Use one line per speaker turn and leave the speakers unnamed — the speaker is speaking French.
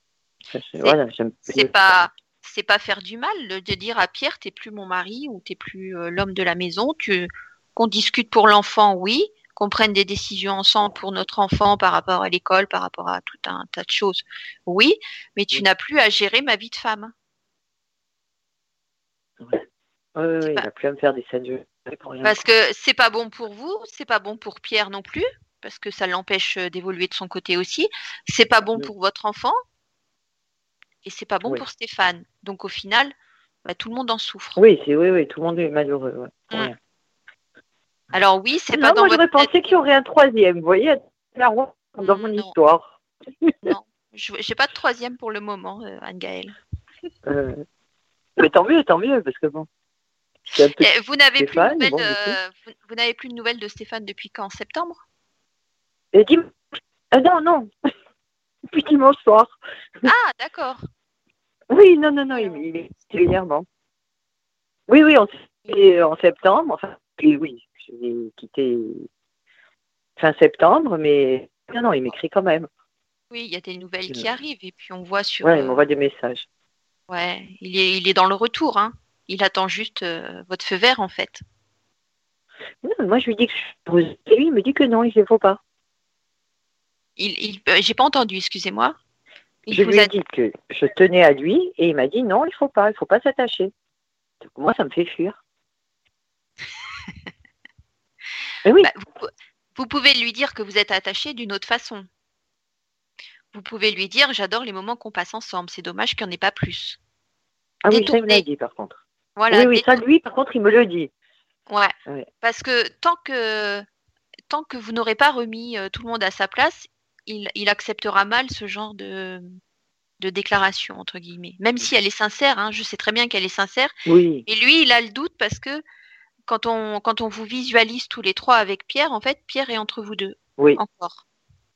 C'est- Voilà,
pas pas faire du mal de dire à Pierre t'es plus mon mari ou t'es plus euh, l'homme de la maison tu qu'on discute pour l'enfant oui qu'on prenne des décisions ensemble pour notre enfant par rapport à l'école par rapport à tout un tas de choses oui mais tu
Oui.
n'as plus à gérer ma vie de femme
Oui, oui, il n'a plus à me faire des scènes de jeu pour rien.
parce que c'est pas bon pour vous c'est pas bon pour Pierre non plus parce que ça l'empêche euh, d'évoluer de son côté aussi c'est pas bon
Oui.
pour votre enfant et c'est pas bon
Oui.
pour Stéphane donc au final bah, tout le monde en souffre
Oui, c'est oui, oui, tout le monde est malheureux. Ouais, pour
Mm.
rien.
alors oui c'est
Non,
pas dans
moi, j'aurais pensé qu'il y aurait un troisième, vous voyez, la dans mon
Non.
histoire.
Je n'ai pas de troisième pour le moment, euh, Anne-Gaëlle.
Euh, Mais tant mieux, tant mieux, parce que bon.
Vous n'avez plus,
bon, du
euh, vous, vous n'avez plus de nouvelles de Stéphane depuis quand? Septembre?
Dis ah, non, non. Depuis dimanche soir.
Ah, d'accord.
Oui, non, non, non, il, il est régulièrement. Oui, oui, on s'est en septembre. Enfin, et oui, je l'ai quitté fin septembre, mais non, non, il m'écrit quand même.
Oui, il y a des nouvelles
Euh,
qui arrivent et puis on voit sur.
Ouais, il
euh,
m'envoie des messages.
ouais, il est, il est dans le retour. Hein. Il attend juste euh, votre feu vert en fait.
Non, moi, je lui dis que je suis heureuse. Et lui, il me dit que non, il ne faut pas.
Il, il, euh, j'ai pas entendu, excusez-moi. Il
je
vous
lui
a
ai dit que je tenais à lui et il m'a dit non, il faut pas, il faut pas s'attacher. Donc, moi, ça me fait fuir. Mais oui,
Bah, vous, vous pouvez lui dire que vous êtes attaché d'une autre façon. Vous pouvez lui dire j'adore les moments qu'on passe ensemble. C'est dommage qu'il n'y en ait pas plus.
ah oui, ça, il me l'a dit par contre.
Voilà.
oui, oui, ça, lui, par contre, il me le dit.
Ouais.
Ouais.
Parce que tant que tant que vous n'aurez pas remis euh, tout le monde à sa place, il, il acceptera mal ce genre de de déclaration entre guillemets. Même si elle est sincère, hein, je sais très bien qu'elle est sincère.
Oui,
Et lui, il a le doute parce que quand on quand on vous visualise tous les trois avec Pierre, en fait, Pierre est entre vous deux
oui,
encore.